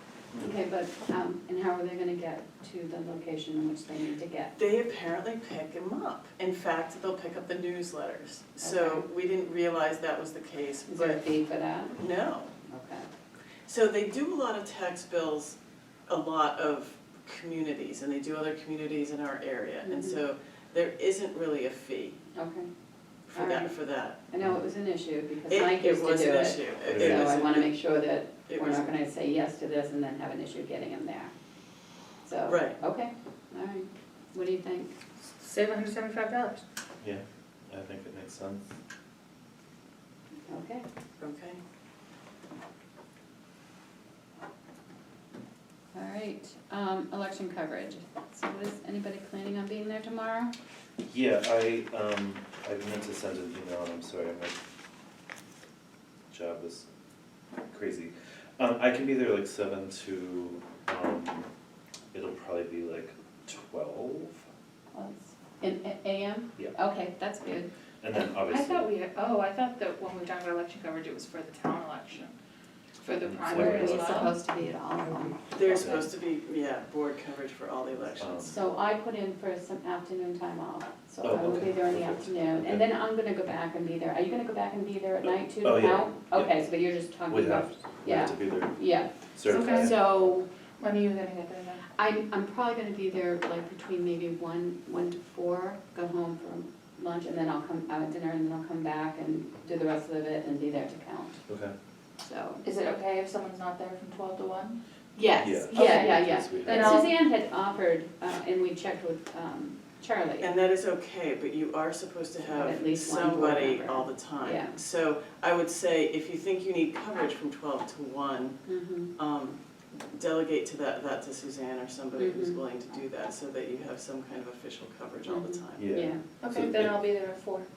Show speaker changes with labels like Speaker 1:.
Speaker 1: Okay, but, um, and how are they gonna get to the location in which they need to get?
Speaker 2: They apparently pick them up. In fact, they'll pick up the newsletters. So we didn't realize that was the case,
Speaker 1: Is there a
Speaker 2: but
Speaker 1: fee for that?
Speaker 2: no.
Speaker 1: Okay.
Speaker 2: So they do a lot of tax bills, a lot of communities, and they do other communities in our area. And
Speaker 1: Mhm.
Speaker 2: so there isn't really a fee
Speaker 1: Okay,
Speaker 2: for that,
Speaker 1: Alright.
Speaker 2: for that.
Speaker 1: I know it was an issue because
Speaker 2: It-
Speaker 1: Mike used to do
Speaker 2: It was
Speaker 1: it.
Speaker 2: an issue. It- it
Speaker 1: So
Speaker 2: was-
Speaker 1: I wanna make sure that
Speaker 2: it
Speaker 1: we're
Speaker 2: was-
Speaker 1: not gonna say yes to this and then have an issue getting them there. So, okay,
Speaker 2: Right.
Speaker 1: all right. What do you think?
Speaker 3: Save hundred seventy-five dollars.
Speaker 4: Yeah, I think it makes sense.
Speaker 1: Okay,
Speaker 2: Okay.
Speaker 1: all right. Um, election coverage. So is anybody planning on being there tomorrow?
Speaker 4: Yeah, I, um, I meant to send an email, and I'm sorry, my job is crazy. Um, I can be there like seven to, um, it'll probably be like twelve,
Speaker 1: Well, it's- In a- AM?
Speaker 4: Yeah.
Speaker 1: Okay, that's good.
Speaker 4: and then
Speaker 3: I
Speaker 4: obviously.
Speaker 3: thought we, oh, I thought that when we were talking about election coverage, it was for the town election, for the
Speaker 4: Mm,
Speaker 1: Where
Speaker 3: primary
Speaker 1: are
Speaker 3: as
Speaker 4: it's
Speaker 1: we
Speaker 4: Well-
Speaker 3: well.
Speaker 1: supposed to be at all of them?
Speaker 2: They're
Speaker 4: Okay.
Speaker 2: supposed to be, yeah, board coverage for all the elections.
Speaker 1: So I put in for some afternoon time off, so
Speaker 4: Oh,
Speaker 1: I will
Speaker 4: okay.
Speaker 1: be there in the
Speaker 4: Perfect.
Speaker 1: afternoon,
Speaker 4: Okay.
Speaker 1: and then I'm gonna go back and be there, are you gonna go back and be there at night too?
Speaker 4: Oh, yeah.
Speaker 1: No?
Speaker 4: Yeah.
Speaker 1: Okay, so but you're just talking
Speaker 4: We
Speaker 1: about,
Speaker 4: have, we have
Speaker 1: Yeah.
Speaker 4: to be there
Speaker 1: yeah,
Speaker 4: certified.
Speaker 1: so
Speaker 3: When are you gonna get there then?
Speaker 1: I'm, I'm probably gonna be there like between maybe one, one to four, go home for lunch, and then I'll come, out at dinner, and then I'll come back and do the rest of it and be there to count,
Speaker 4: Okay.
Speaker 1: so.
Speaker 3: Is it okay if someone's not there from twelve to one?
Speaker 1: Yes,
Speaker 4: Yeah.
Speaker 1: yeah,
Speaker 3: Okay.
Speaker 1: yeah, yeah.
Speaker 4: Because we
Speaker 1: But
Speaker 3: And I'll-
Speaker 4: have-
Speaker 1: Suzanne had offered, uh, and we checked with, um, Charlie.
Speaker 2: And that is okay, but you are supposed to have
Speaker 1: At least one board
Speaker 2: somebody
Speaker 1: member.
Speaker 2: all the time.
Speaker 1: Yeah.
Speaker 2: So I would say, if you think you need coverage from twelve to one,
Speaker 1: Mhm.
Speaker 2: um, delegate to that, that to Suzanne or somebody who's
Speaker 1: Mhm.
Speaker 2: willing to do that, so that you have some kind of official coverage all
Speaker 1: Mm-hmm.
Speaker 2: the time.
Speaker 4: Yeah,
Speaker 3: Okay, then I'll be there at four.